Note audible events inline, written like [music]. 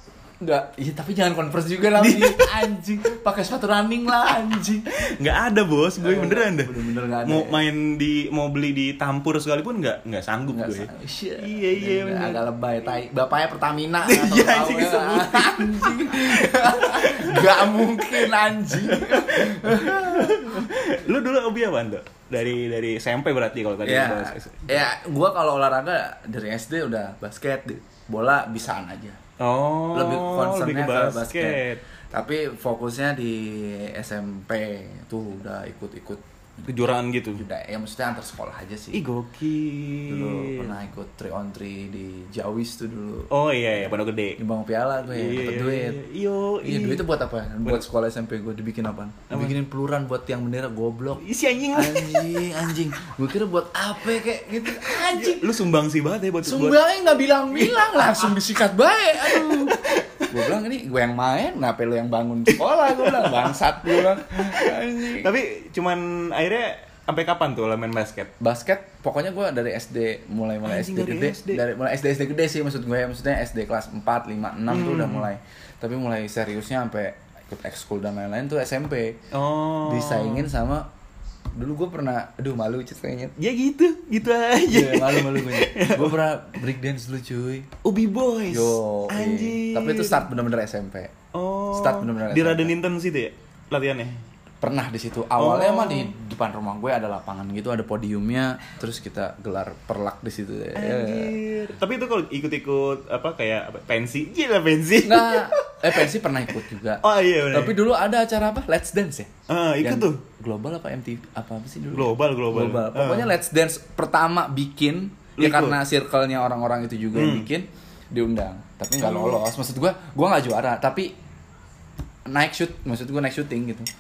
enggak, iya tapi jangan converse juga [laughs] lah Bi. anjing. Pakai sepatu running lah anjing. Nggak ada, Bos. Gue Nggak, beneran dah. Iya, bener-bener nggak ada, Mau ya. main di mau beli di Tampur sekalipun nggak nggak sanggup Enggak gue. Iya, Iya, iya, bener. Agak lebay tai. Bapaknya Pertamina Iya, atau tahu anjing, ya, sebut. anjing. [laughs] Enggak mungkin anjing. Lu dulu hobi apa, Ando? Dari dari SMP berarti kalau tadi ya, bahas. ya gua kalau olahraga dari SD udah basket, di- bola bisaan aja. Oh, lebih ke concernnya ke basket. Tapi fokusnya di SMP tuh udah ikut-ikut Kejuaraan gitu. udah ya maksudnya antar sekolah Ih, aja sih. gokil. Dulu pernah ikut 3 on 3 di Jawis tuh dulu. Oh iya, iya, Pondok Gede. Di Bank Piala gue Iya, Eh, dapet iya, duit. iya. Yo, Iya, duit itu buat apa? Buat sekolah SMP gue dibikin apa? Dibikinin peluran buat tiang bendera goblok. isi anjing lah. Anjing, anjing. Gue kira buat apa ya, kayak gitu. Anjing. Lu sumbang sih banget ya Iya. buat buat- Sumbangnya nggak bilang-bilang langsung disikat baik. Aduh. gue bilang ini gue yang main, kenapa lu yang bangun sekolah? Gue bilang bangsat gue bilang. Anjing. Tapi cuman akhirnya sampai kapan tuh lo main basket? basket pokoknya gue dari SD mulai mulai Anjing, SD dari gede SD. dari mulai SD SD gede sih maksud gue maksudnya SD kelas 4, 5, 6 tuh Hmm. udah mulai tapi mulai seriusnya sampai ikut ekskul dan lain-lain tuh SMP Oh. disaingin sama dulu gue pernah aduh malu cuy kayaknya [laughs] Ya gitu, gitu Iya, aja. malu malu gue gue pernah break dance dulu cuy Ubi Boys. yo eh. Anjir. tapi itu start bener-bener SMP Oh. Start bener-bener Di SMP. Raden Inten situ ya latihannya. pernah di situ Oh. awalnya emang di depan rumah gue ada lapangan gitu ada podiumnya terus kita gelar perlak di situ ya. Anjir. Tapi itu kalau ikut-ikut apa kayak apa, pensi, gila pensi. nah eh pensi pernah ikut juga Oh iya bener. tapi dulu ada acara apa let's dance ya Ah, ikut Yang tuh. global apa MTV apa apa sih dulu Global, global. pokoknya let's dance pertama bikin Lu ya ikut? Hmm. karena circle-nya orang-orang itu juga yang bikin diundang tapi nggak lolos maksud gue gue nggak juara tapi naik shoot maksud gue naik syuting gitu